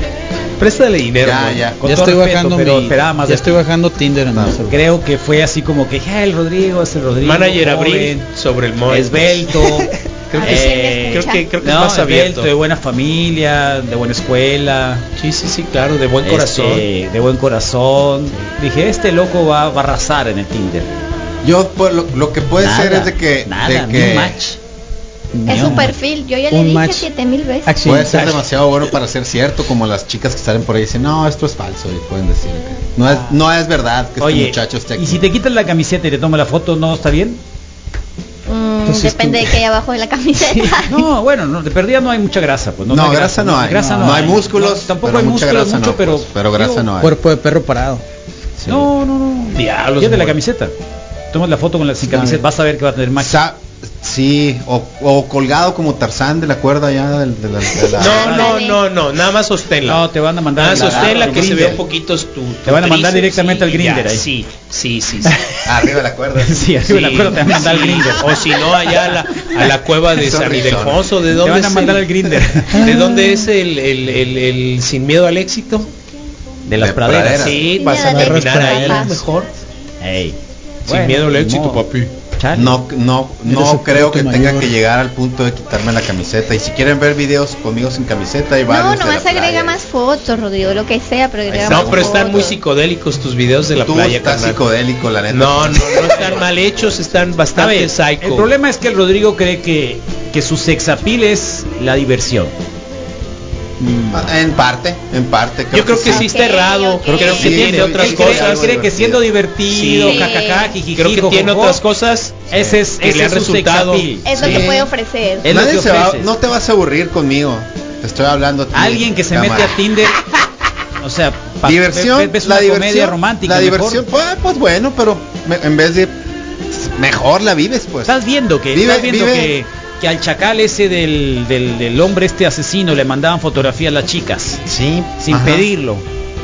préstale dinero. Ya, güey. ya. Con Ya todo estoy respeto, bajando pero mi- esperaba más ya de estoy ti. bajando Tinder en mi celular. Creo que fue así como que, "Ah, el Rodrigo es el Rodrigo. Manager Abril joven, sobre el móvil. Esbelto. Eh, Creo que sí, creo que- creo que es más abierto. De buena familia, de buena escuela. Sí, sí, sí, claro, de buen Este, corazón. de buen corazón. Dije, este loco va, va a arrasar en el Tinder. Yo pues, lo, lo que puede Nada, ser es de que, nada, de que ni match. Es un perfil, yo ya le Un dije match. siete mil veces. puede ser demasiado bueno para ser cierto, como las chicas que salen por ahí dicen, no, esto es falso y pueden decir. que No es, Ah. no es verdad que Oye, este muchacho esté y aquí. si te quitas la camiseta y te tomas la foto, ¿no está bien? Mm, Entonces depende tú- de qué hay abajo de la camiseta. No, bueno, no, de perdida no hay mucha grasa. Pues, No, hay grasa no hay. grasa No hay músculos, tampoco pero hay mucha músculos, grasa mucho, no, pero, pues, pero grasa digo, no hay. Cuerpo de perro parado. No, no, no. Diablos, Quítate la güey. camiseta. Tomas la foto con la sin camiseta, vas a ver que va a tener más. Sa- sí, o, o colgado como Tarzán de la cuerda ya del- de la- de la- No, no, no, no, nada más sosténla. No, te van a mandar Nada al- más sosténla al que se Grindr. vea un poquito tu, tu Te van a mandar tríceps directamente y al Grindr ya, ahí. Sí, sí, sí. sí. arriba de la cuerda. Sí, arriba de la cuerda te van a mandar al sí. Grindr. O si no, allá a la, a la cueva de Son San rizones. Ildefonso. ¿De Te dónde van a es mandar el- al Grindr. ¿De dónde es el, el, el, el sin miedo al éxito? De las De praderas. praderas. Sí, vas a De las terminar ahí, praderas. mejor. Ey. Sin miedo al éxito, papi. Chale. No, no, Eres el no creo que adulto tenga mayor. que llegar al punto de quitarme la camiseta. Y si quieren ver videos conmigo sin camiseta, hay No, varios. de la nomás agrega playa. más fotos, Rodrigo, lo que sea, pero agrega más No, pero están fotos. muy psicodélicos tus videos de la Tú playa. estás carnal. psicodélico, la neta. No, no, no están mal hechos, están A bastante ver, psycho. el problema es que el Rodrigo cree que, que su sexapil es la diversión. Ah, En parte, en parte. Yo creo que sí está errado. ok. Creo que Creo que sí, tiene creo otras que cree- cosas. cree que siendo divertido, Sí. jajaja, jijiji, Creo que tiene jojojo, otras cosas. Ese es, que ese le es han su resultado. sexapil. Es lo Sí. que puede ofrecer. Es lo Nadie que se va- ofreces. no te vas a aburrir conmigo. Te estoy hablando. a ti, Alguien que se cámara. mete a Tinder, o sea, pa- diversión, ve- ves la una diversión, comedia romántica. la mejor. diversión, pues, pues bueno, pero me- en vez de mejor la vives, pues. Estás viendo que, Vive- estás viendo vive- que, que al chacal ese del, del, del hombre este asesino le mandaban fotografías a las chicas. Sí, Sin ajá. pedirlo.